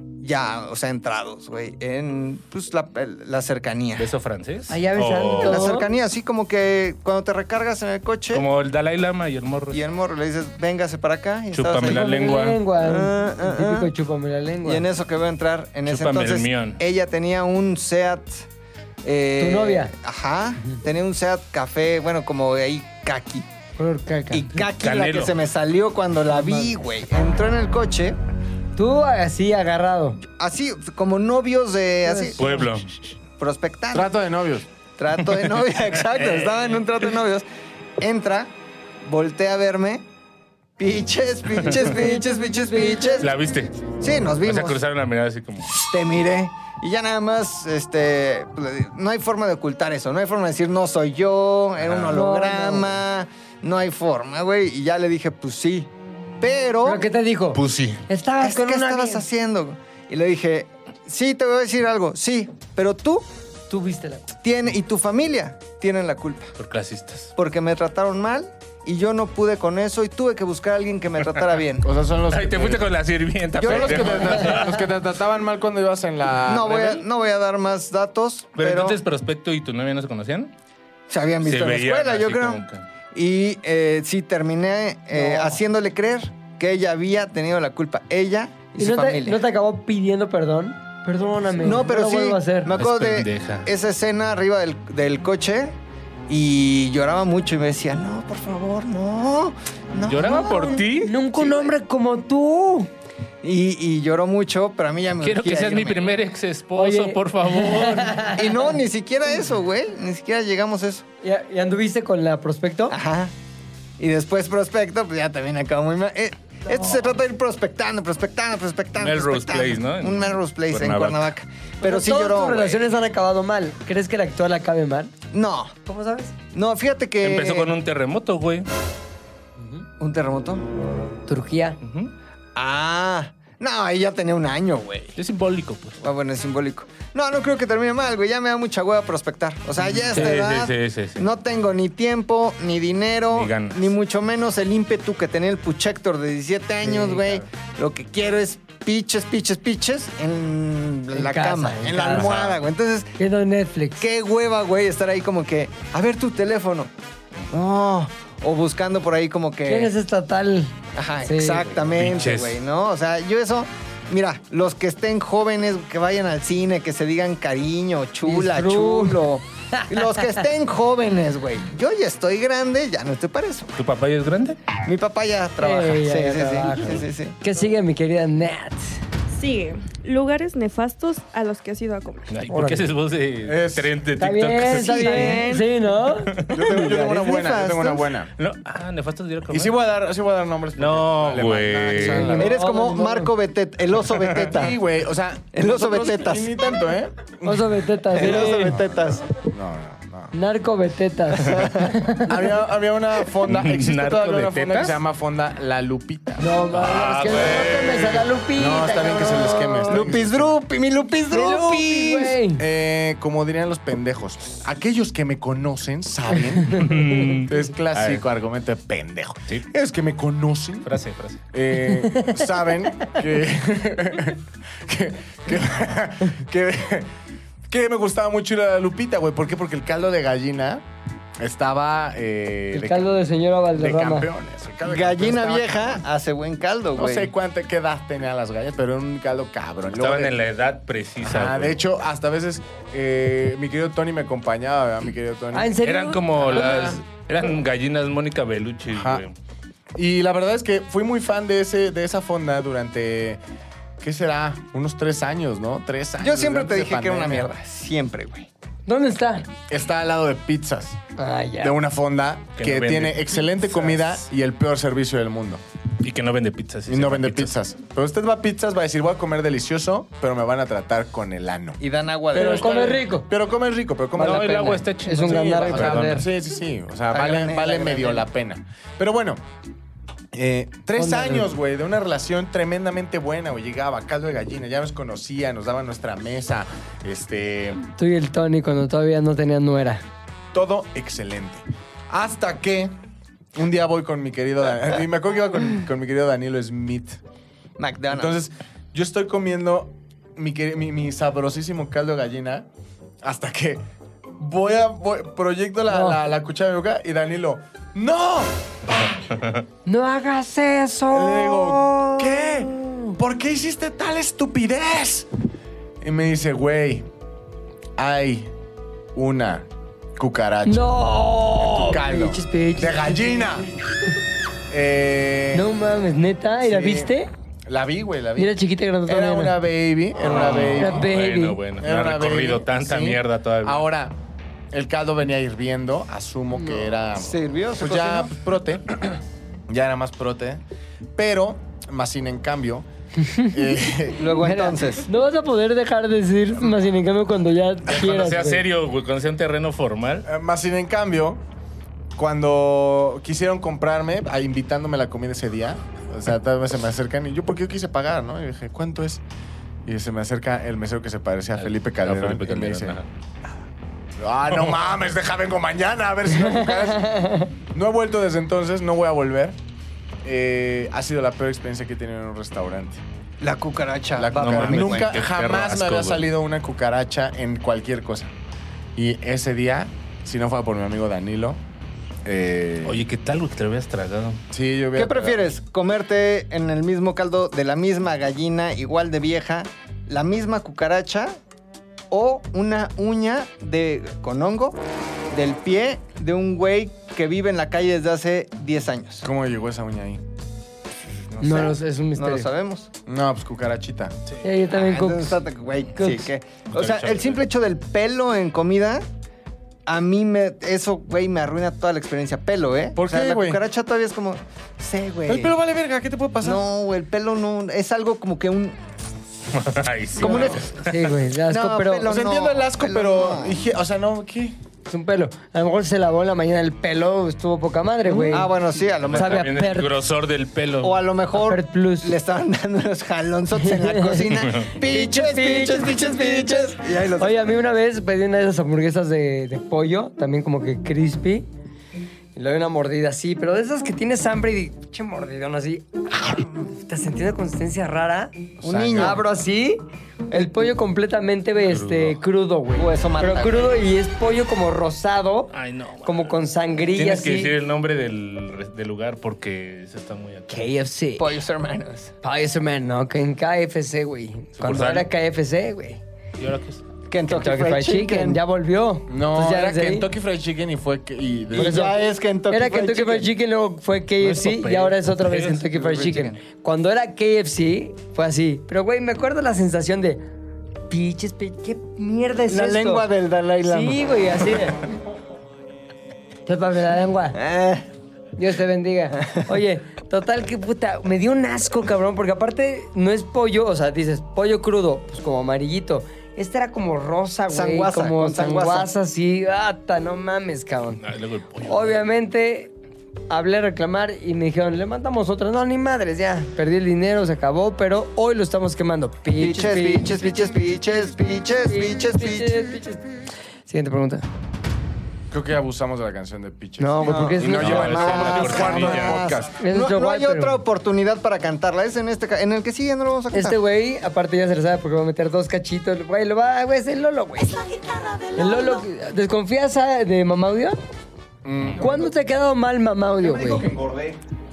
Ya, o sea, entrados, güey, en pues, la, la cercanía. ¿Beso francés? Allá besando. La ¿no? cercanía, así como que cuando te recargas en el coche Como el Dalai Lama y el morro. y el morro le dices, véngase para acá. Y estabas Chúpame ahí. la lengua. Ah, ah, El típico ah. chúpame la lengua. Y en eso que veo entrar, en ese Chúpame el entonces, mion. ella tenía un Seat. eh, ¿Tu novia? Ajá. Tenía un Seat café, bueno, como ahí kaki. Color caca. Y kaki la Canelo. que se me salió cuando la vi, güey. Entró en el coche, Tú así agarrado. así, como novios de, Pues, así, Pueblo. prospectando. Trato de novios. Trato de novia, exacto. Estaba en un trato de novios. Entra, voltea a verme. Piches, piches, piches, piches, piches. ¿La viste? Sí, nos O vimos. sea, cruzaron la mirada así como... te miré. Y ya nada más, este, pues, le di- no hay forma de ocultar eso, no hay forma de decir no soy yo, era un Ajá. holograma, Ah. no, hay forma, güey. Y ya le dije, pues sí, pero, ¿Pero qué te dijo? Pussy. Estabas es con ¿qué una estabas bien. haciendo? Y le dije, sí, te voy a decir algo, sí, pero tú Tú viste la... tiene, y tu familia tienen la culpa, Por clasistas. porque me trataron mal y yo no pude con eso y tuve que buscar a alguien que me tratara bien. O sea, son los. Ay, te fuiste con la sirvienta, Son los que, pendejo. te, los que te trataban mal cuando ibas en la. No voy, a, Rebel. no voy a dar más datos, Ah, Pero pero, entonces Prospecto y tu novia no se conocían. se habían visto se en la veían escuela, yo así creo. como que- Y eh, sí, terminé eh, haciéndole creer que ella había tenido la culpa. Ella y, ¿Y su no te, familia. no te acabó pidiendo perdón? Perdóname. No, pero lo sí. vuelvo a hacer. Me acuerdo de Es pendeja. esa escena arriba del, del coche y lloraba mucho y me decía, no, por favor, no. no ¿Lloraba por ti? Nunca un hombre como tú. Y, y lloró mucho, pero a mí ya me eh, Quiero que urgía seas mi irme. primer ex esposo, Oye. por favor. Y no, ni siquiera eso, güey. Ni siquiera llegamos a eso. ¿Y, y anduviste con la prospecto? Ajá. Y después prospecto, pues ya también acabó muy mal. Eh, Esto se trata de ir prospectando, prospectando, prospectando. Melrose prospectando. Place, ¿no? Un Melrose Place en Cuernavaca. Cuernavaca. Pero O sea, sí todas lloró. tus güey. relaciones han acabado mal. ¿Crees que la actual acabe mal? No, ¿Cómo sabes? no, fíjate que. Empezó con un terremoto, güey. ¿Un terremoto. Turquía. Ujú. Ah, no, ahí ya tenía un año, güey. Es simbólico, pues. Ah, bueno, es simbólico. No, no creo que termine mal, güey. Ya me da mucha hueva prospectar. O sea, ya a esta Sí, sí, edad sí, sí, sí. no tengo ni tiempo, ni dinero, Ni ganas. mucho menos el ímpetu que tenía el Puchector de 17 años, güey. Lo que quiero es piches, piches, piches en En la casa, cama, en en, la casa. almohada, güey. Entonces, Quedó en Netflix. qué hueva, güey, estar ahí como que, a ver tu teléfono. No. O buscando por ahí como que... ¿Quién es estatal? Ajá, Sí, exactamente, Pinches. güey, ¿no? O sea, yo eso, mira, los que estén jóvenes, que vayan al cine, que se digan cariño, chula, Disfrute. chulo. Los que estén jóvenes, güey. Yo ya estoy grande, ya no estoy para eso. ¿Tu papá ya es grande? Mi papá ya trabaja. Sí, Sí, ya sí, sí, trabaja. sí, sí, sí. ¿Qué sigue, mi querida Nat? Sigue. Lugares nefastos a los que has ido a comer. Ay, ¿Por Órale. qué haces voz de Es- tren de Está TikTok? bien, está Sí, bien. bien. Sí, ¿no? Yo tengo, yo tengo una Lugares buena, yo tengo una nefastos. buena. No, ah, nefasto de ir a comer. Y sí voy a dar, sí voy a dar nombres. porque- No, Vale, güey. vale, que se hagan la- Eres Eres como no, no. Marco Beteta, el oso Beteta. Sí, güey, o sea... El oso nosotros- betetas. y Ni tanto, ¿eh? Oso betetas. el oso sí. Betetas. No, no, no. Narco betetas. Había, había una fonda, existe ¿Narco todavía de una fonda que tetas? se llama Fonda La Lupita. No, mames, Ah, que no güey. quemes a la Lupita. No, está bien que se les queme, está bien. Lupis Drupi, mi Lupis Lupi, Drupi. güey. Eh, como dirían los pendejos, aquellos que me conocen saben. es clásico argumento de pendejo. Sí. Es que me conocen. Frase, frase. eh, saben que, que, que, que, que me gustaba mucho ir a la Lupita, güey. ¿Por qué? Porque el caldo de gallina estaba. eh, El caldo de señora de Valderrama. campeones. el caldo de campeones Gallina estaba- vieja hace buen caldo, No güey. sé cuánta qué edad tenían las gallinas, pero era un caldo cabrón. Luego Estaban de- en la edad precisa. Ah, de güey. hecho, hasta a veces eh, mi querido Tony me acompañaba, ¿verdad? Mi querido Tony. Ah, ¿en serio? Eran como las. Eran gallinas Mónica Bellucci, Ajá. güey. Y la verdad es que fui muy fan de, ese, de esa fonda durante, ¿qué será? Unos tres años, ¿no? Tres años. Yo siempre antes te de dije que era una pandemia. mierda. Siempre, güey. ¿Dónde está? Está al lado de pizzas, Ah, ya. de una fonda Que que, no vende tiene excelente pizzas. comida y el peor servicio del mundo. Y que no vende pizzas. sí y no sepa vende pizzas. Pero usted va a pizzas, va a decir, voy a comer delicioso, pero me van a tratar con el ano. Y dan agua de Pero los come está- rico. Pero come rico, pero come Vale No, la el pena. agua está Es un chingón. gran Sí, narco vale, perder. Sí, sí, sí. O sea, La vale, granela, vale la medio granela. la pena. Pero bueno, eh, tres Onda, años, güey, de una relación tremendamente buena, güey. Llegaba caldo de gallina, ya nos conocía, nos daba nuestra mesa, este, Tú y el Tony cuando todavía no tenía nuera. todo excelente. Hasta que un día voy con mi querido Dan- y me acuerdo que iba con, con mi querido Danilo Smith. McDonald's. Entonces, yo estoy comiendo mi, queri- mi- mi sabrosísimo caldo de gallina hasta que voy a voy- proyecto la, No. la- la cuchara de mi boca y Danilo, ¡No! ¡No hagas eso! Le Oh. digo, ¿qué? ¿Por qué hiciste tal estupidez? Y me dice, güey, hay una cucaracha. ¡No! caldo. Pichis, pichis. De gallina. Eh, No mames, neta. ¿Y la sí. viste? La vi, güey, la vi. Y era chiquita y grandota. Era ¿no? Oh. una baby, era una Era baby. baby. Bueno, bueno. Era No una ha recorrido baby, tanta sí. mierda todavía. Ahora, el caldo venía hirviendo, asumo que era. Sirvió, se Pues ya cocinó. prote. Ya era más prote. Pero, más sin en cambio. eh, Luego Mira, entonces. No vas a poder dejar de decir más sin en cambio cuando ya quieras. Cuando sea güey. serio, güey, cuando sea un terreno formal. Eh, Más sin en cambio, cuando quisieron comprarme, a- invitándome a la comida ese día, o sea, tal vez se me acercan y yo, porque yo quise pagar, ¿no? Y dije, ¿cuánto es? Y se me acerca el mesero que se parece a Felipe Calderón. A Felipe y me Calderón, dice, ajá. ah, no mames, deja, vengo mañana a ver si lo compras. No he vuelto desde entonces, no voy a volver. Eh, ha sido la peor experiencia que he tenido en un restaurante. La cucaracha. La va a cucaracha. por mí, güey. Nunca, Qué perro jamás asco, me había güey. salido una cucaracha en cualquier cosa. Y ese día, si no fuera por mi amigo Danilo, eh, Oye, ¿qué tal, güey, que te lo habías tragado? sí, yo hubiera- ¿Qué prefieres? ¿Comerte en el mismo caldo de la misma gallina, igual de vieja, la misma cucaracha o una uña de, con hongo del pie de un güey que vive en la calle desde hace 10 años? ¿Cómo llegó esa uña ahí? No sé. lo sé, es un No misterio. lo sabemos. No, pues cucarachita. Eh, yo también Ah, con- entonces, tata- güey, sí, Cooks. que- o sea, el simple hecho del pelo en comida, a mí me, eso, güey, me arruina toda la experiencia. Pelo, ¿eh? ¿Por o sea, qué, la güey? cucaracha todavía es como, sé, güey. El pelo vale verga, ¿qué te puede pasar? No, güey, el pelo no. Es algo como que un. Ay, sí. Como un. Sí, güey, de asco, No, pero pelo. O sea, no, entiendo el asco, pelo pero... no. dije, O sea, no, ¿qué? es un pelo. A lo mejor se lavó en la mañana el pelo, estuvo poca madre, güey. Ah, bueno, sí, a lo mejor. Sabe a También el per... grosor del pelo. O a lo mejor Apert Plus. le estaban dando unos jalonzotes en la cocina. piches, piches, piches, piches. Y ahí los. Oye, a mí una vez pedí una de esas hamburguesas de, de pollo, también como que crispy. Y le doy una mordida así, pero de esas que tienes hambre y pinche mordidón así. Te sentí una consistencia rara. Un Sangre. niño. Abro así. El pollo completamente este, crudo, güey. O eso mata, Pero crudo y es pollo como rosado. Ay, no, güey. Como con sangrilla Tienes que así. decir el nombre del, re- del lugar porque se está muy acá. KFC. Pollos hermanos. Pollo, man, no, que en KFC, güey. Cuando Sucursal. era KFC, güey. ¿Y ahora qué es? Kentucky, Kentucky Fried Chicken. ya volvió. No, Entonces Pues ya era desde ahí- Kentucky Fried Chicken y fue... que- Y Y ya es Kentucky Era Fried Kentucky Fried Chicken, luego fue KFC y papel. ahora es otra vez Es Kentucky Fried Chicken. Cuando era KFC fue así. Pero, güey, me acuerdo la sensación de... Piches, pi- ¿qué mierda es La esto?" lengua del Dalai Lama. Sí, güey, así de... Chúpame la lengua. Eh, Dios te bendiga. Oye, total, que puta. Me dio un asco, cabrón, porque aparte no es pollo, o sea, dices pollo crudo, pues como amarillito. Este era como rosa, güey. Sanguaza, como con sanguaza. sanguaza, así. ¡Ata! No mames, cabrón. Ah, luego el pollo. Obviamente, hablé a reclamar y me dijeron, le mandamos otra. No, ni madres, ya. Perdí el dinero, se acabó, pero hoy lo estamos quemando. Piches, piches, piches, piches, piches, piches, piches. piches. Siguiente pregunta. Creo que abusamos de la canción de Pitches. No, güey, porque es Y no una- lleva No, Ah, más, es una cuarto de cortinilla. podcast. Es No, otro no hay guay, pero- otra oportunidad para cantarla. Es en este ca- en el que sí ya no lo vamos a cantar. Este güey, aparte ya se lo sabe porque va a meter dos cachitos. Güey, lo va, güey, es el Lolo, güey. El Lolo, ¿desconfías ah, de Mamaudio? ¿Cuándo te ha quedado mal Mamaudio, güey?